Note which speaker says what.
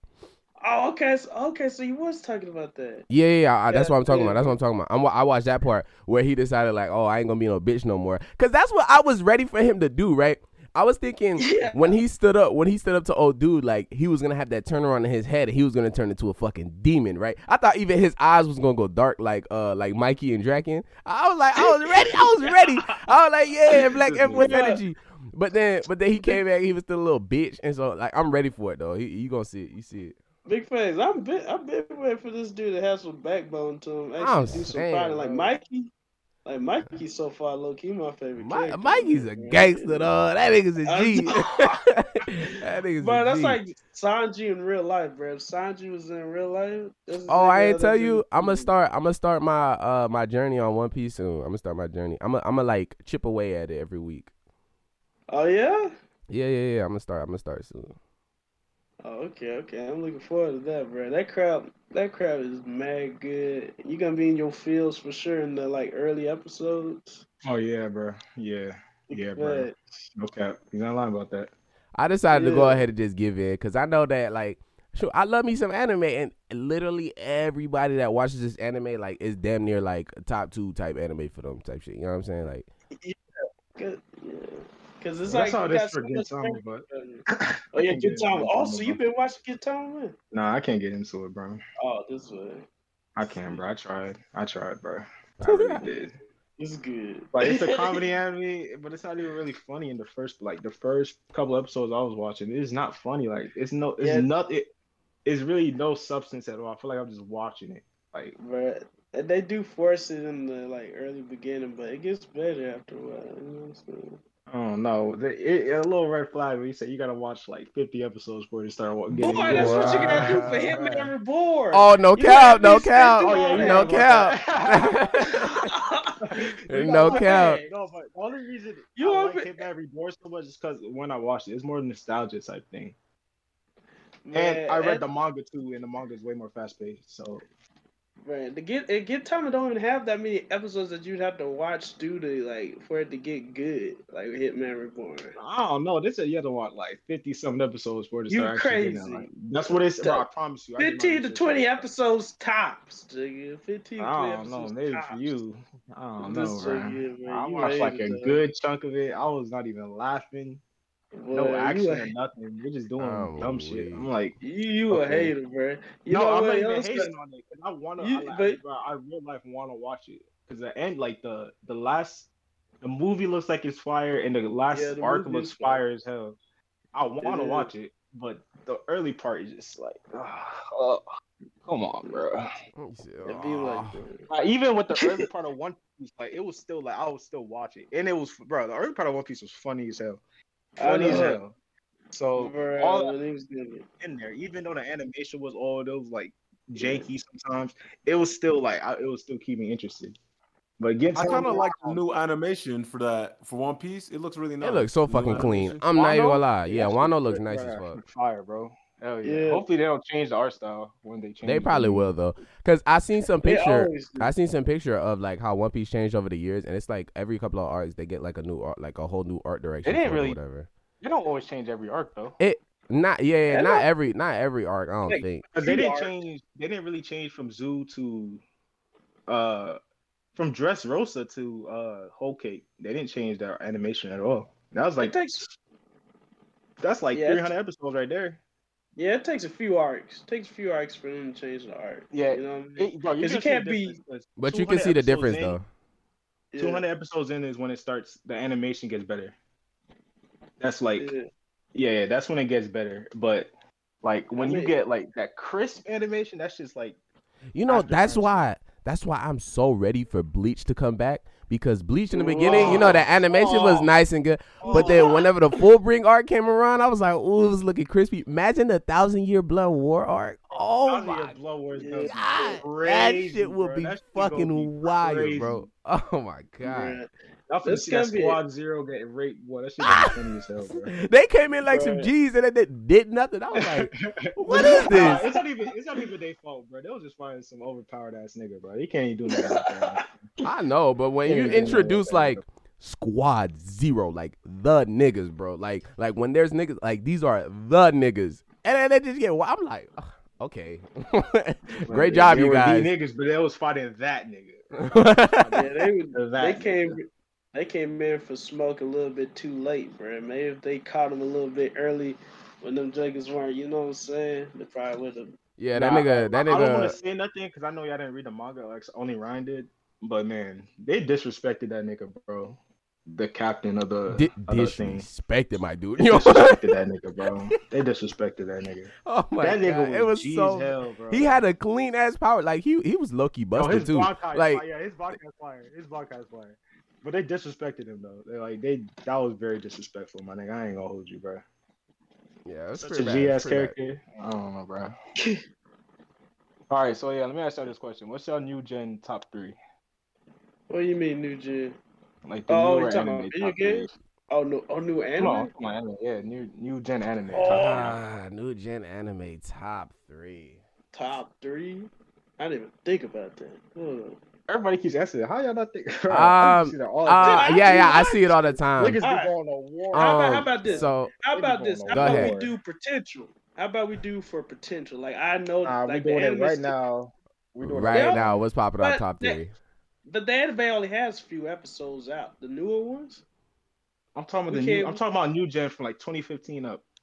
Speaker 1: Oh, okay. So, okay, so you was talking about that.
Speaker 2: Yeah, yeah, yeah. I- that's
Speaker 1: Yeah,
Speaker 2: what I'm talking
Speaker 1: yeah.
Speaker 2: about. That's what I'm talking about. I'm, wa- I watched that part where he decided like, oh, I ain't gonna be no bitch no more, cause that's what I was ready for him to do, right? I was thinking
Speaker 1: Yeah.
Speaker 2: when he stood up, when he stood up to old dude, like he was gonna have that turnaround in his head, and he was gonna turn into a fucking demon, right? I thought even his eyes was gonna go dark, like uh, like Mikey and Draken. I was like, I was ready, I was ready. I was like, yeah, black
Speaker 3: Yeah.
Speaker 2: Empress energy. But then, but then he came back. He was still a little bitch, and so like I'm ready for it though. You, you gonna see it? You see it?
Speaker 1: Big face. I've been I've been waiting for this dude to have some backbone to him. Actually
Speaker 2: I'm
Speaker 1: do some
Speaker 2: saying,
Speaker 1: fighting. Like
Speaker 2: bro.
Speaker 1: Mikey. Like Mikey so far low key my favorite
Speaker 2: Mi-
Speaker 1: character,
Speaker 2: Mikey's a
Speaker 1: man.
Speaker 2: gangster, dog. That nigga's a
Speaker 1: I
Speaker 2: G.
Speaker 1: know.
Speaker 2: that nigga's
Speaker 1: Bro,
Speaker 2: a
Speaker 1: that's
Speaker 2: G.
Speaker 1: like Sanji in real life, bro. If Sanji was in real life. this is
Speaker 2: Oh, I
Speaker 1: nigga
Speaker 2: ain't
Speaker 1: that'd
Speaker 2: tell
Speaker 1: be-
Speaker 2: you. I'm gonna start. I'm gonna start my uh my journey on One Piece soon. I'm gonna start my journey. I'm gonna I'm gonna like chip away at it every week.
Speaker 1: Oh yeah?
Speaker 2: Yeah, yeah, yeah. I'm gonna start. I'm gonna start soon.
Speaker 1: Oh, okay, okay. I'm looking forward to that, bro. That crowd, that crowd is mad good. You gonna be in your fields for sure in the like early episodes.
Speaker 4: Oh yeah, bro. Yeah. Yeah, bro.
Speaker 1: But-
Speaker 4: No cap. You're not lying about that.
Speaker 2: I decided to go
Speaker 1: Yeah.
Speaker 2: ahead and just give in because I know that like. Sure, I love me some anime, and literally everybody that watches this anime like is damn near like a top two type anime for them type shit. You know what I'm saying? Like,
Speaker 1: Good, yeah. Cause it's
Speaker 4: That's
Speaker 1: like
Speaker 4: all
Speaker 1: you got
Speaker 4: this
Speaker 1: so
Speaker 4: for
Speaker 1: much
Speaker 4: Gintama, but
Speaker 1: character. Oh yeah,
Speaker 4: Yeah,
Speaker 1: Gintama.
Speaker 4: Gintama,
Speaker 1: Also,
Speaker 4: bro.
Speaker 1: you've been watching Gintama. man?
Speaker 4: nah, I can't get into it, bro.
Speaker 1: Oh, this way.
Speaker 4: I can, bro. I tried. I tried, bro. I really did.
Speaker 1: This is good.
Speaker 4: Like it's a comedy anime, but it's not even really funny in the first like the first couple episodes I was watching. It's not funny. Like it's no it's
Speaker 1: Yeah.
Speaker 4: nothing it's really no substance at all. I feel like I'm just watching it. Like
Speaker 1: Bruh, And they do force it in the like early beginning, but it gets better after a while. You know what I'm saying?
Speaker 4: I don't know. The- It, it, a little red flag when you say you gotta watch like 50 episodes before you start wa- getting.
Speaker 1: Boy, that's what you gotta do for
Speaker 3: Wow.
Speaker 1: him and Reborn.
Speaker 2: oh no
Speaker 1: You gotta
Speaker 2: cap, no
Speaker 1: be sick
Speaker 2: cap,
Speaker 4: Oh,
Speaker 1: to all
Speaker 2: no
Speaker 1: that.
Speaker 2: cap. No cap.
Speaker 4: No, but the only reason
Speaker 1: You
Speaker 4: you I
Speaker 1: are-
Speaker 4: like Hit That Reborn so much is because when I watched it, it's more nostalgia type thing. And I read the manga too, and the manga is way more fast paced. So
Speaker 1: Right. To get and get time don't even have that many episodes that you'd have to watch due to like for it to get good. Like Hitman Reborn.
Speaker 4: I don't know. This is you have to watch like fifty something episodes for this.
Speaker 1: You crazy.
Speaker 4: Like, that's what it's. Bro, I promise you. I get my
Speaker 1: Fifteen to
Speaker 4: shit
Speaker 1: twenty
Speaker 4: straight.
Speaker 1: episodes tops, nigga. Fifteen to
Speaker 4: I don't
Speaker 1: 20
Speaker 4: know.
Speaker 1: episodes
Speaker 4: Maybe
Speaker 1: tops.
Speaker 4: for you, I don't
Speaker 1: This
Speaker 4: know,
Speaker 1: shit,
Speaker 4: bro.
Speaker 1: yeah, man,
Speaker 4: I
Speaker 1: you
Speaker 4: watched like a
Speaker 1: hated, though.
Speaker 4: good chunk of it. I was not even laughing,
Speaker 1: Boy,
Speaker 4: no
Speaker 1: you
Speaker 4: action
Speaker 1: a-
Speaker 4: or nothing. We're just doing
Speaker 2: Oh,
Speaker 4: dumb shit.
Speaker 2: wee.
Speaker 4: I'm like,
Speaker 1: You, you a
Speaker 4: Okay.
Speaker 1: hater, bro. You
Speaker 4: no, I'm
Speaker 1: what
Speaker 4: not even
Speaker 1: else
Speaker 4: hating
Speaker 1: that-
Speaker 4: on it because I want to.
Speaker 1: You-
Speaker 4: I, like,
Speaker 1: but-
Speaker 4: bro, I real life want to watch it because the end, like the the last, the movie looks like it's fire, and the last
Speaker 1: Yeah, the
Speaker 4: arc
Speaker 1: movie
Speaker 4: looks
Speaker 1: is fire.
Speaker 4: fire as hell. I want to
Speaker 1: is.
Speaker 4: watch it, but the early part is just like, oh, come on, bro.
Speaker 1: It'd be like that.
Speaker 4: Like, even with the early part of One Piece, like it was still like I was still watching, and it was bro. The early part of One Piece was funny as hell,
Speaker 1: I
Speaker 4: funny as
Speaker 1: know.
Speaker 4: hell. So
Speaker 1: Bro,
Speaker 4: all
Speaker 1: when he was doing it.
Speaker 4: in there, even though the animation was all those like janky sometimes, it was still like I, it was still keeping me interested. But get
Speaker 3: I
Speaker 4: to-
Speaker 3: kind of like the new animation for that for One Piece. It looks really nice.
Speaker 2: It looks so
Speaker 3: The new
Speaker 2: fucking clean.
Speaker 3: animation.
Speaker 2: I'm not even
Speaker 4: Wano?
Speaker 2: gonna lie. Yeah,
Speaker 4: that's
Speaker 2: Wano
Speaker 4: good,
Speaker 2: looks nice
Speaker 4: bro.
Speaker 2: as fuck.
Speaker 4: Fire, bro. Hell yeah.
Speaker 1: Yeah.
Speaker 4: Hopefully they don't change the art style when they change.
Speaker 2: They
Speaker 4: it.
Speaker 2: probably will though, cause I seen some
Speaker 1: They
Speaker 2: picture.
Speaker 1: always do.
Speaker 2: I seen some picture of like how One Piece changed over the years, and it's like every couple of arts they get like a new art, like a whole new art direction.
Speaker 4: didn't
Speaker 2: for it or
Speaker 4: really-
Speaker 2: whatever.
Speaker 4: They don't always change every arc though.
Speaker 2: Not yeah, yeah,
Speaker 1: Yeah,
Speaker 2: not
Speaker 1: like-
Speaker 2: every, not every arc. I don't
Speaker 4: Like-
Speaker 2: think.
Speaker 4: 'Cause they
Speaker 1: Two
Speaker 4: didn't
Speaker 1: arcs.
Speaker 4: change. They didn't really change from Zoo to, uh, from Dress Rosa to uh Whole Cake. They didn't change their animation at all. That was
Speaker 1: It
Speaker 4: like
Speaker 1: takes
Speaker 4: that's like
Speaker 1: Yeah.
Speaker 4: 300 episodes right there.
Speaker 1: yeah, it takes a few arcs. It takes a few arcs for them to change the art.
Speaker 4: Yeah,
Speaker 1: You know what I mean?
Speaker 4: It, bro, you
Speaker 1: Because
Speaker 4: can
Speaker 1: you
Speaker 4: see
Speaker 1: can't
Speaker 4: the
Speaker 1: be-
Speaker 4: difference, 'cause
Speaker 2: But you can
Speaker 4: 200
Speaker 2: see the
Speaker 4: episodes
Speaker 2: difference
Speaker 4: in,
Speaker 2: though.
Speaker 1: Yeah,
Speaker 4: 200 episodes in is when it starts. The animation gets better. That's like
Speaker 1: yeah.
Speaker 4: yeah, yeah, that's when it gets better. But like when
Speaker 1: I
Speaker 4: you
Speaker 1: mean-
Speaker 4: get like that crisp animation, that's just like
Speaker 2: You know,
Speaker 4: After
Speaker 2: that's
Speaker 4: Crunchy.
Speaker 2: why that's why I'm so ready for Bleach to come back because Bleach in the beginning, you know, the animation was
Speaker 4: Oh.
Speaker 2: nice and good, but then whenever the Fullbring arc came around, I was like, "Ooh, it was looking crispy." Imagine the Thousand Year Blood War arc. Oh
Speaker 4: Thousand Year
Speaker 2: my
Speaker 4: Blood War is
Speaker 1: Yeah.
Speaker 4: gonna be
Speaker 2: god, that
Speaker 4: crazy,
Speaker 2: shit will
Speaker 4: bro.
Speaker 2: be
Speaker 4: That shit gonna
Speaker 2: fucking
Speaker 4: be
Speaker 2: wild,
Speaker 4: crazy.
Speaker 2: bro. Oh my god,
Speaker 1: Bruh.
Speaker 4: I'm finna
Speaker 1: This
Speaker 4: see that
Speaker 1: gonna be-
Speaker 4: Squad Zero get raped. Boy, that shit gonna be funny as hell, bro.
Speaker 2: they came in like some
Speaker 1: Bruh.
Speaker 2: G's and they did, did nothing. I was like, "What is
Speaker 4: Nah,
Speaker 2: this?"
Speaker 4: it's not even. It's not even their fault, bro. They was just finding some overpowered ass nigga, bro. He can't even do nothing. like that.
Speaker 2: I know, but when
Speaker 4: Yeah,
Speaker 2: you
Speaker 4: yeah, yeah,
Speaker 2: introduce
Speaker 4: yeah.
Speaker 2: like squad zero, like the niggas, bro, like like when there's niggas, like these are the niggas, and then they just get. Well, I'm like, ugh, okay,
Speaker 4: They-
Speaker 2: great job,
Speaker 4: they
Speaker 2: you
Speaker 4: were the
Speaker 2: guys.
Speaker 4: niggas, but they was fighting that nigga.
Speaker 1: yeah, they would
Speaker 4: That
Speaker 1: they
Speaker 4: nigga.
Speaker 1: came they came in for smoke a little bit too late, bro. Maybe if they caught him a little bit early when them juggers weren't, you know what I'm saying? They probably would have.
Speaker 2: yeah, that
Speaker 4: Nah,
Speaker 2: nigga, that
Speaker 4: I- I don't want
Speaker 2: nigga.
Speaker 4: to say nothing because I know y'all didn't read the manga like only Ryan did. But man, they disrespected that nigga, bro. The captain of the
Speaker 2: Di-
Speaker 4: of the thing.
Speaker 2: disrespected my dude.
Speaker 4: They
Speaker 2: Yo,
Speaker 4: disrespected that nigga, bro. They disrespected that nigga.
Speaker 2: oh my
Speaker 4: that nigga
Speaker 2: god,
Speaker 4: was,
Speaker 2: it was
Speaker 4: G's
Speaker 2: so.
Speaker 4: hell, bro.
Speaker 2: He had a clean ass power. Like he he was low key
Speaker 4: Yo,
Speaker 2: busted
Speaker 4: his
Speaker 2: too.
Speaker 4: block high,
Speaker 2: Like
Speaker 4: yeah, his block high fire. His block high fire. But they disrespected him though. They like they that was very disrespectful, my nigga. I ain't gonna hold you, bro.
Speaker 2: yeah, it's
Speaker 4: Such a
Speaker 2: pretty bad,
Speaker 4: G
Speaker 2: it's
Speaker 4: ass
Speaker 2: pretty bad.
Speaker 4: character. I don't know, bro. All right, so yeah, let me ask y'all this question: What's y'all new gen top three?
Speaker 1: What do you mean, new gen?
Speaker 4: Like the
Speaker 1: Oh, you
Speaker 4: newer
Speaker 1: talking about
Speaker 4: anime
Speaker 1: video
Speaker 4: top three?
Speaker 1: games? Oh no, oh new
Speaker 4: Come on,
Speaker 1: anime.
Speaker 4: come on, anime. yeah, new new gen anime.
Speaker 1: Oh.
Speaker 4: top
Speaker 2: Ah, new gen anime top three.
Speaker 1: Top three. I didn't even think about that. Ugh.
Speaker 4: three. Everybody keeps asking, how y'all not think? Bro, I
Speaker 2: Um,
Speaker 4: see that all the
Speaker 2: Uh,
Speaker 4: time.
Speaker 1: Dude, Oh, I
Speaker 2: yeah,
Speaker 1: do
Speaker 2: yeah, I
Speaker 1: not-
Speaker 2: see it all the time.
Speaker 4: Niggas be
Speaker 1: alright.
Speaker 4: going to war.
Speaker 1: How about-
Speaker 2: Um,
Speaker 1: how about this?
Speaker 2: So
Speaker 1: How
Speaker 4: They be
Speaker 1: about
Speaker 4: going
Speaker 1: this?
Speaker 4: on
Speaker 1: How
Speaker 2: Go
Speaker 1: about
Speaker 2: ahead.
Speaker 1: we do potential? How about we do for potential? Like I know,
Speaker 4: Nah,
Speaker 1: like
Speaker 4: we doing
Speaker 1: the
Speaker 4: it
Speaker 1: anime
Speaker 4: right
Speaker 1: stu-
Speaker 4: now. We doing
Speaker 2: right
Speaker 4: it.
Speaker 1: Yeah.
Speaker 2: now, what's popping on
Speaker 1: But
Speaker 2: top
Speaker 1: that-
Speaker 2: three?
Speaker 1: But the anime only has a few episodes out. The newer ones.
Speaker 4: I'm talking about
Speaker 1: We
Speaker 4: the new.
Speaker 1: can't-
Speaker 4: I'm talking about new gen from like 2015 up.